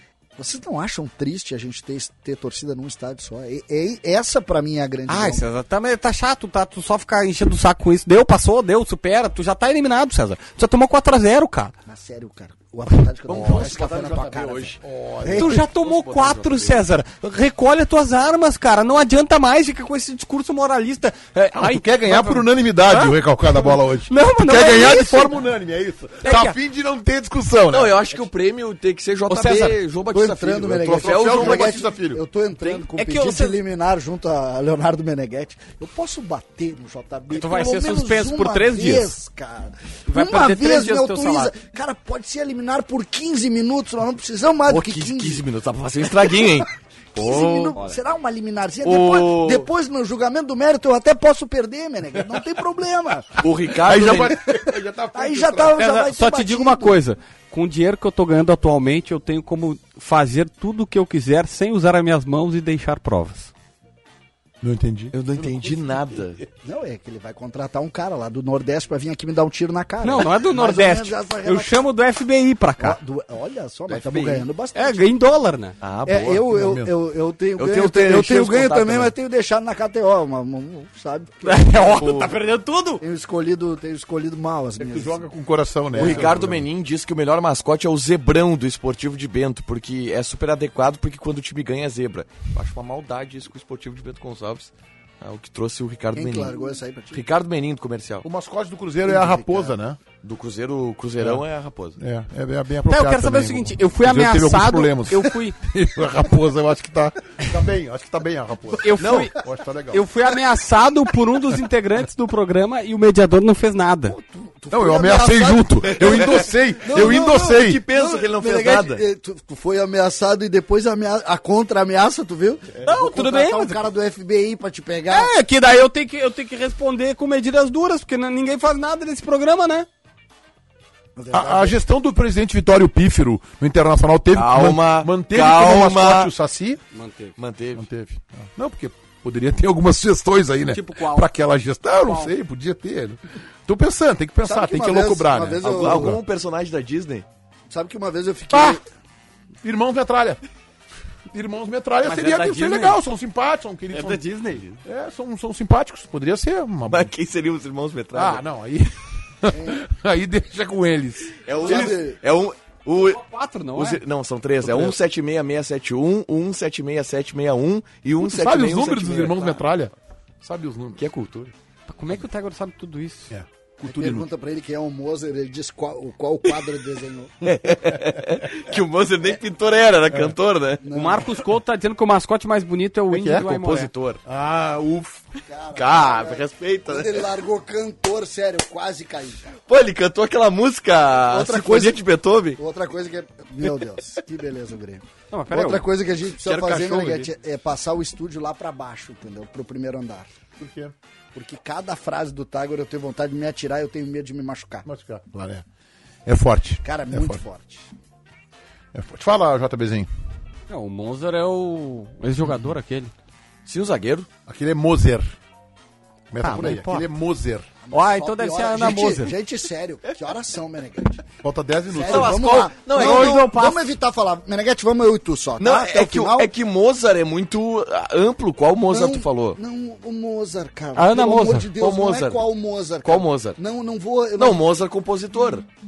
Vocês não acham triste a gente ter, ter torcida num estádio só? E, e- essa pra mim é a grande bronca. César, tá, tá chato, tá? Tu só ficar enchendo o saco com isso. Deu, passou, deu, supera. Tu já tá eliminado, César. Tu já tomou 4x0, cara. Mas sério, cara. O Atlético Vamos, não vamos botar café na tua cara hoje. velho. Tu já tomou Vamos botar no 4, JB. César. Recolhe as tuas armas, cara. Não adianta mais ficar com esse discurso moralista. É, Ah, ai, tu quer ganhar vai- por unanimidade o recalcado da bola hoje. Não, mas tu não quer é ganhar de isso. forma unânime, é isso. É tá que- a fim de não ter discussão, né? Não, eu acho que o prêmio tem que ser JB, César, João Tô Batista entrando, Filho. Meneghetti. O troféu João Meneghetti, Batista Filho. Eu tô entrando com É que pedido você- de liminar junto a Leonardo Meneghetti. Eu posso bater no JB Tu vai ser suspenso por três dias. cara. Vai uma perder três vez dias do teu autoriza. salário. Cara, pode ser eliminar por 15 minutos. Nós não precisamos mais Pô, do que 15, 15. 15 minutos, dá pra fazer um estraguinho, hein? 15 Pô, minutos. Será uma liminarzinha? O- Depois, depois, no julgamento do mérito, eu até posso perder, Meneghetti. Não tem problema. O Ricardo... Aí já, vai, já tá Aí já tá, já vai ter só te batido. digo uma coisa. Com o dinheiro que eu tô ganhando atualmente, eu tenho como fazer tudo o que eu quiser sem usar as minhas mãos e deixar provas. Não entendi. Eu não entendi nada. Não, é que ele vai contratar um cara lá do Nordeste pra vir aqui me dar um tiro na cara. Não, não é do Nordeste. Eu chamo do FBI pra cá. Do- olha só, nós FBI. estamos ganhando bastante. É, em dólar, né? Ah, É, boa. eu, eu, mesmo. eu, eu tenho Eu ganho, tenho- eu tenho, eu ganho também, também. mas tenho deixado na KTO, mas, mas, sabe? É óbvio, tá perdendo tudo. Tenho escolhido, tenho escolhido mal as Tu minhas. joga com o coração, né? O é Ricardo. Menin disse que o melhor mascote é o zebrão do esportivo de Bento, porque é super adequado, porque quando o time ganha é zebra. Eu acho uma maldade isso com o esportivo de Bento Gonçalves. É o que trouxe o Ricardo Quem que Menin. largou essa aí pra ti? Ricardo Menin do comercial. O mascote do Cruzeiro é a raposa, né? Do Cruzeiro, o Cruzeirão é, a raposa. É, é bem, é bem Tá, apropriado eu quero saber o seguinte, eu fui ameaçado, problemas. eu fui, a raposa, eu acho que tá, tá bem, acho que tá bem a raposa. eu fui, Eu acho que tá legal. eu fui ameaçado por um dos integrantes do programa e o mediador não fez nada. não, eu ameacei ameaçado. junto. Eu endossei. Não, eu não, endossei. Que pensa que ele não fez Meneghetti, nada. eh, Tu, tu foi ameaçado e depois a, amea- a contra-ameaça, tu viu? Não, Vou tudo bem, um mas- cara do FBI pra te pegar. É, que daí eu tenho que, eu tenho que responder com medidas duras, porque ninguém faz nada nesse programa, né? A, a gestão do presidente Vitório Pífero no Internacional teve Calma, man- manteve calma. como mascote o Saci? Manteve. Manteve. Manteve. Ah, Não, porque poderia ter algumas sugestões aí, né? Tipo qual? Pra aquela gestão. Eu não Qual? sei, podia ter. Tô pensando, tem que pensar, que tem que uma né? vez eu- Algum, algum personagem da Disney? Sabe que uma vez eu fiquei. Ah! Irmãos Metralha. Irmãos Metralha Mas seria, é da seria legal, são simpáticos, são queridos. É são, da Disney. é, são, são simpáticos, poderia ser uma. Mas quem seriam os irmãos Metralha? Ah, não, aí. aí deixa com eles. É um... Sabe- É um... O, Quatro, não os- é? não, são três. É 176671, 176761 e Tu sabe os 176. números dos irmãos Metralha? Sabe os números. Que é cultura. Como é que o Tiger sabe tudo isso? É. Cultura. Pergunta pra ele quem é o Mozart, ele diz qual, qual quadro ele desenhou. Que o Moser nem pintor era, era cantor, né? O Marcos Couto tá dizendo que o mascote mais bonito é o índio é? do. Compositor. Ah, ufa. Cara, respeita, Quando né? ele largou cantor, sério, eu quase caí. cara. Pô, ele cantou aquela música Outra coisa- de Beethoven. Outra coisa que é. Meu Deus, que beleza o Grêmio. Não, Outra eu- coisa que a gente precisa Quero fazer, cachorro Meneghetti, é passar o estúdio lá pra baixo, entendeu? Pro primeiro andar. Por quê? Porque cada frase do Tiger eu tenho vontade de me atirar e eu tenho medo de me machucar. Mas, cara, claro, é. É forte. Cara, é muito forte. forte. É forte. Fala, JBzinho. Não, o Monzer é o ex-jogador aquele. Sim, o zagueiro. Aquele é Moser. Começa Ah, por aí. Aquele é Moser. Ó, Só então deve ser a Ana gente, Moser. Gente, sério, que horas são, Meneghetti? Falta 10 minutos. Sério, Não, vamos qual- lá. não, Não, é não, não vamos evitar falar. Meneghetti, vamos eu e tu só, tá? Não, é que, final. é que Mozart é muito ah, amplo. Qual Mozart não, tu falou? Não, o Mozart, cara. A Ana Pelo amor Mozart. de Deus, Qual não é Mozart? qual Mozart. Qual cara. Mozart? Não, não vou... eu Não, Mozart compositor.